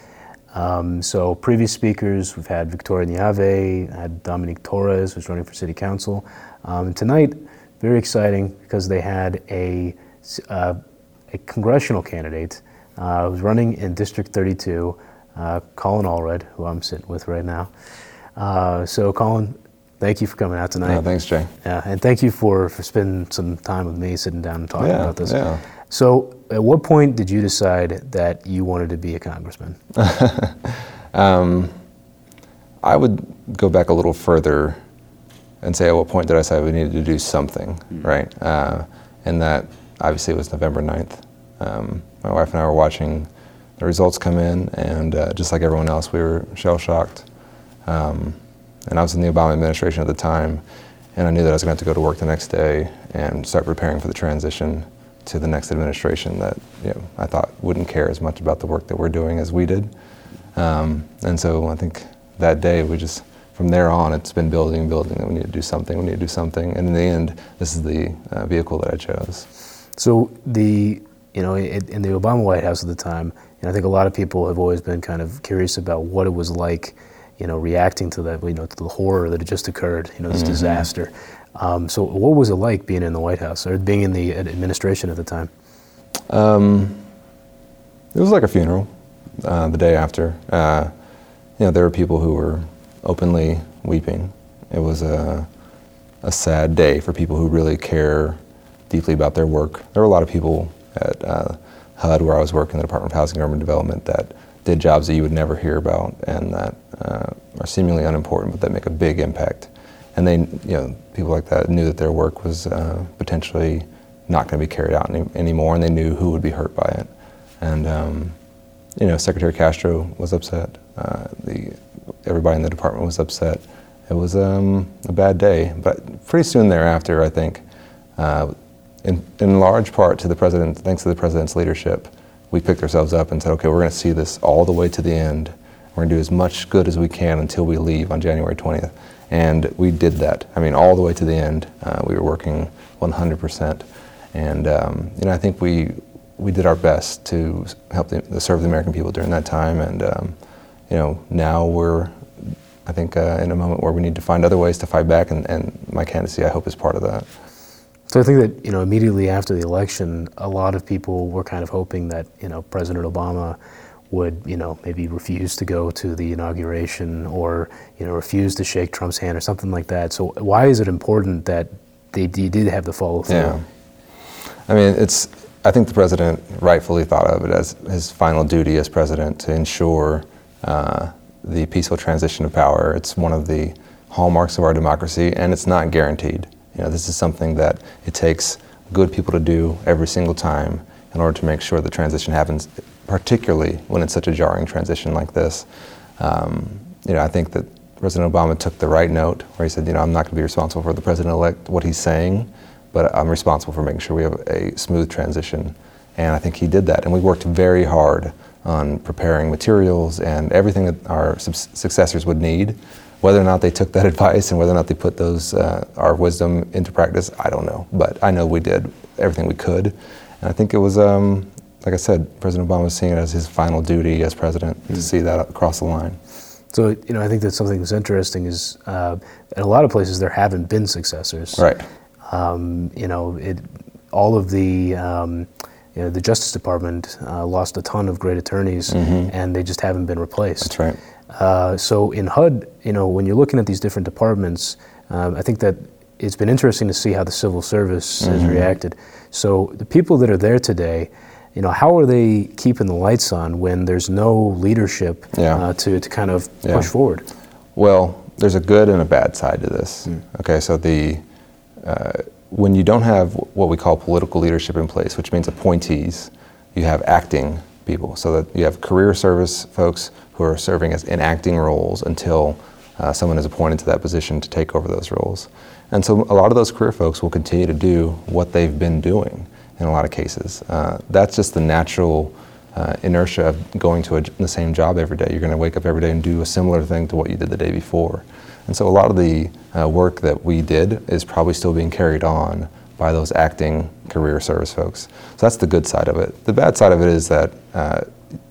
Um, so, previous speakers we've had Victoria Neave, had Dominique Torres, who's running for city council. Um, tonight, very exciting because they had a, uh, a congressional candidate uh, who's running in District 32, uh, Colin Allred, who I'm sitting with right now. Uh, so, Colin, thank you for coming out tonight. Yeah, thanks, Jay. Yeah, and thank you for, for spending some time with me, sitting down and talking Yeah, about this. yeah. So, at what point did you decide that you wanted to be a congressman? Um, I would go back a little further and say at what point did I say we needed to do something, right? Uh, and that obviously was November 9th. Um, my wife and I were watching the results come in, and uh, just like everyone else, we were shell shocked. Um, and I was in the Obama administration at the time, and I knew that I was going to have to go to work the next day and start preparing for the transition to the next administration that you know, I thought wouldn't care as much about the work that we're doing as we did. Um, and so I think that day we just, from there on, it's been building building that we need to do something, we need to do something. And in the end, this is the uh, vehicle that I chose. So the you know in, in the Obama White House at the time, and I think a lot of people have always been kind of curious about what it was like, you know, reacting to that, you know, to the horror that had just occurred, you know, this disaster. Um, so what was it like being in the White House or being in the administration at the time? Um, it was like a funeral uh, the day after. Uh, you know, there were people who were openly weeping. It was a, a sad day for people who really care deeply about their work. There were a lot of people at uh, HUD, where I was working, the Department of Housing and Urban Development, that did jobs that you would never hear about and that uh, are seemingly unimportant, but that make a big impact. And they, you know, people like that knew that their work was uh, potentially not going to be carried out any, anymore, and they knew who would be hurt by it. And um, you know, Secretary Castro was upset. Uh, the everybody in the department was upset. It was um, a bad day, but pretty soon thereafter, I think, uh, in, in large part to the president, thanks to the president's leadership, we picked ourselves up and said, okay, we're going to see this all the way to the end. We're going to do as much good as we can until we leave on January 20th. And we did that. I mean, all the way to the end. Uh, we were working 100%. And um, you know, I think we we did our best to help the, serve the American people during that time. And um, you know, now we're I think uh, in a moment where we need to find other ways to fight back. And, and my candidacy, I hope, is part of that. So I think that you know immediately after the election, a lot of people were kind of hoping that you know President Obama would you know maybe refuse to go to the inauguration or you know refuse to shake Trump's hand or something like that. So why is it important that they, did have the follow through? Yeah. I mean, it's. I think the president rightfully thought of it as his final duty as president to ensure uh, the peaceful transition of power. It's one of the hallmarks of our democracy, and it's not guaranteed. You know, this is something that it takes good people to do every single time in order to make sure the transition happens, particularly when it's such a jarring transition like this. Um, you know, I think that President Obama took the right note where he said, you know, I'm not going to be responsible for the president-elect, what he's saying, but I'm responsible for making sure we have a smooth transition. And I think he did that. And we worked very hard on preparing materials and everything that our successors would need. Whether or not they took that advice and whether or not they put those uh, our wisdom into practice, I don't know. But I know we did everything we could, and I think it was, um, like I said, President Obama was seeing it as his final duty as president mm. to see that across the line. So you know, I think that something that's interesting is uh, in a lot of places there haven't been successors. Right. Um, you know, it, all of the um, you know, the Justice Department uh, lost a ton of great attorneys, mm-hmm. and they just haven't been replaced. That's right. Uh, so in HUD, you know, when you're looking at these different departments, um, I think that it's been interesting to see how the civil service mm-hmm. has reacted. So the people that are there today, you know, how are they keeping the lights on when there's no leadership yeah. uh, to, to kind of yeah. push forward? Well, there's a good and a bad side to this. Mm. Okay, so the uh, when you don't have what we call political leadership in place, which means appointees, you have acting people. So that you have career service folks who are serving as in acting roles until uh, someone is appointed to that position to take over those roles. And so a lot of those career folks will continue to do what they've been doing in a lot of cases. Uh, that's just the natural uh, inertia of going to a, the same job every day. You're going to wake up every day and do a similar thing to what you did the day before. And so a lot of the uh, work that we did is probably still being carried on by those acting career service folks. So that's the good side of it. The bad side of it is that uh,